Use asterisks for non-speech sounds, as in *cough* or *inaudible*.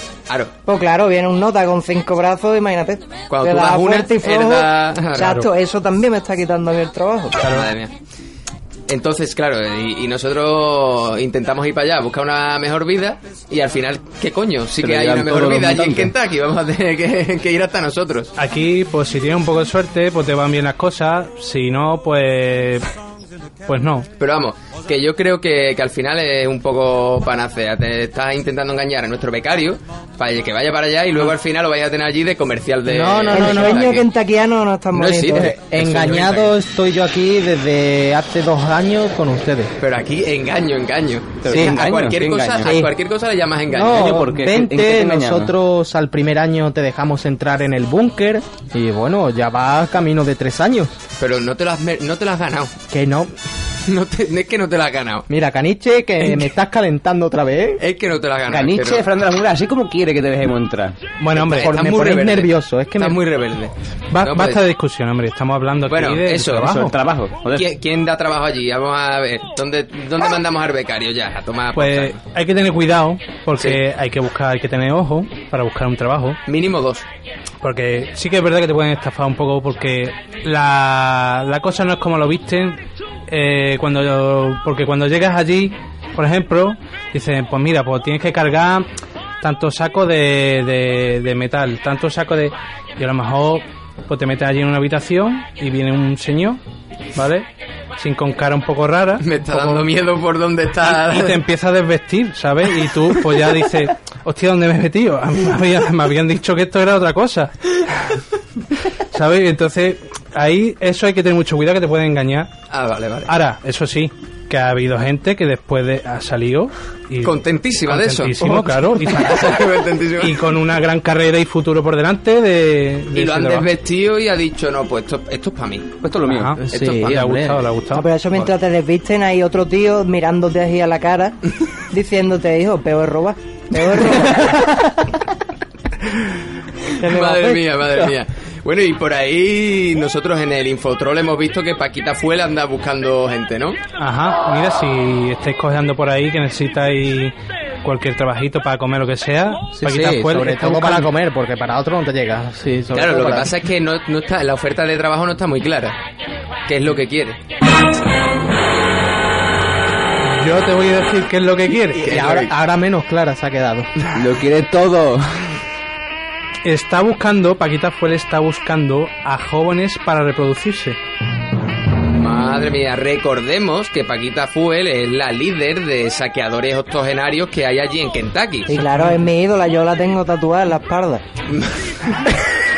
Claro. Pues claro, viene un nota con cinco brazos, imagínate. Cuando Le tú da das una, fuerte y él *laughs* flojo. da- Exacto, Claro. eso también me está quitando a mí el trabajo. Madre mía. Entonces, claro, y, y nosotros intentamos ir para allá, buscar una mejor vida y al final, ¿qué coño? Sí Pero que hay llegan una mejor todos los vida allí en mutantes. Kentucky, vamos a tener que, *laughs* que ir hasta nosotros. Aquí, pues si tienes un poco de suerte, pues te van bien las cosas. Si no, pues. Pues no. Pero vamos, que yo creo que, que al final es un poco panacea. Te estás intentando engañar a nuestro becario para que vaya para allá y luego al final lo vaya a tener allí de comercial de... el sueño kentaquiano no es tan No bonito. existe. ¿eh? Pues Engañado estoy yo aquí desde hace dos años con ustedes. Pero aquí engaño, engaño. Sí, a, engaño, cualquier sí, cosa, engaño. a Sí. cualquier cosa le llamas engaño. No, vente, nosotros al primer año te dejamos entrar en el búnker y bueno, ya vas camino de tres años. Pero no te lo has, mer- no te lo has ganado. Que no. *laughs* No te- es que no te lo has ganado. Mira, Caniche, que me estás calentando otra vez. Es que no te lo has ganado. Caniche, pero- Fran de la Mura, así como quiere que te dejemos entrar. Bueno, hombre, Por- me ponéis nervioso, es que Estás me- muy rebelde. Ba- No, basta pues- de discusión, hombre. Estamos hablando aquí Bueno, de eso, trabajo. eso, el trabajo. ¿Qui- ¿Quién da trabajo allí? Vamos a ver. ¿Dónde, dónde mandamos al becario ya? A tomar por Pues saco. hay que tener cuidado porque hay que buscar, hay que tener ojo para buscar un trabajo. Mínimo dos. Porque sí que es verdad que te pueden estafar un poco porque la, la cosa no es como lo visten. eh, cuando Porque cuando llegas allí, por ejemplo, dicen, pues mira, pues tienes que cargar tanto saco de, de, de metal, tanto saco de... Y a lo mejor pues te metes allí en una habitación y viene un señor, ¿vale? Sin con cara un poco rara. Me está dando miedo por dónde está. Ah, y te empieza a desvestir, ¿sabes? Y tú pues ya dices, hostia, ¿dónde me he metido? *laughs* A mí me habían, me habían dicho que esto era otra cosa. ¿Sabes? Y Entonces, ahí eso hay que tener mucho cuidado que te pueden engañar. Ah, vale, *laughs* vale. Ahora, eso sí, que ha habido gente que después de ha salido y Contentísima de eso. contentísimo, claro, y, *laughs* y con una gran carrera y futuro por delante de, de Y lo ese han trabajo. desvestido y ha dicho, no, pues esto, esto es para mí. Esto es lo mío. Ajá, esto sí, es para le ha gustado, le ha gustado. No, pero eso mientras te desvisten hay otro tío mirándote así a *laughs* la cara, diciéndote, hijo, peor es robar, peor *laughs* es robar. Madre mía, madre mía. Bueno, y por ahí nosotros en el Infotrol hemos visto que Paquita Fuel anda buscando gente, ¿no? Ajá, mira, si estáis cojeando por ahí que necesitáis cualquier trabajito para comer lo que sea, Sí, Paquita sí, Fuel sobre está todo para buscando- comer, porque para otro no te llega. Sí, sobre Claro, todo lo que para- *laughs* pasa es que no, no está, la oferta de trabajo no está muy clara. ¿Qué es lo que quiere? Yo te voy a decir qué es lo que quiere. Y ahora, ahora menos clara se ha quedado. Lo quiere todo. Está buscando, Paquita Fuel está buscando a jóvenes para reproducirse. Madre mía, recordemos que Paquita Fuel es la líder de saqueadores octogenarios que hay allí en Kentucky. Y claro, es mi ídola, yo la tengo tatuada en la espalda.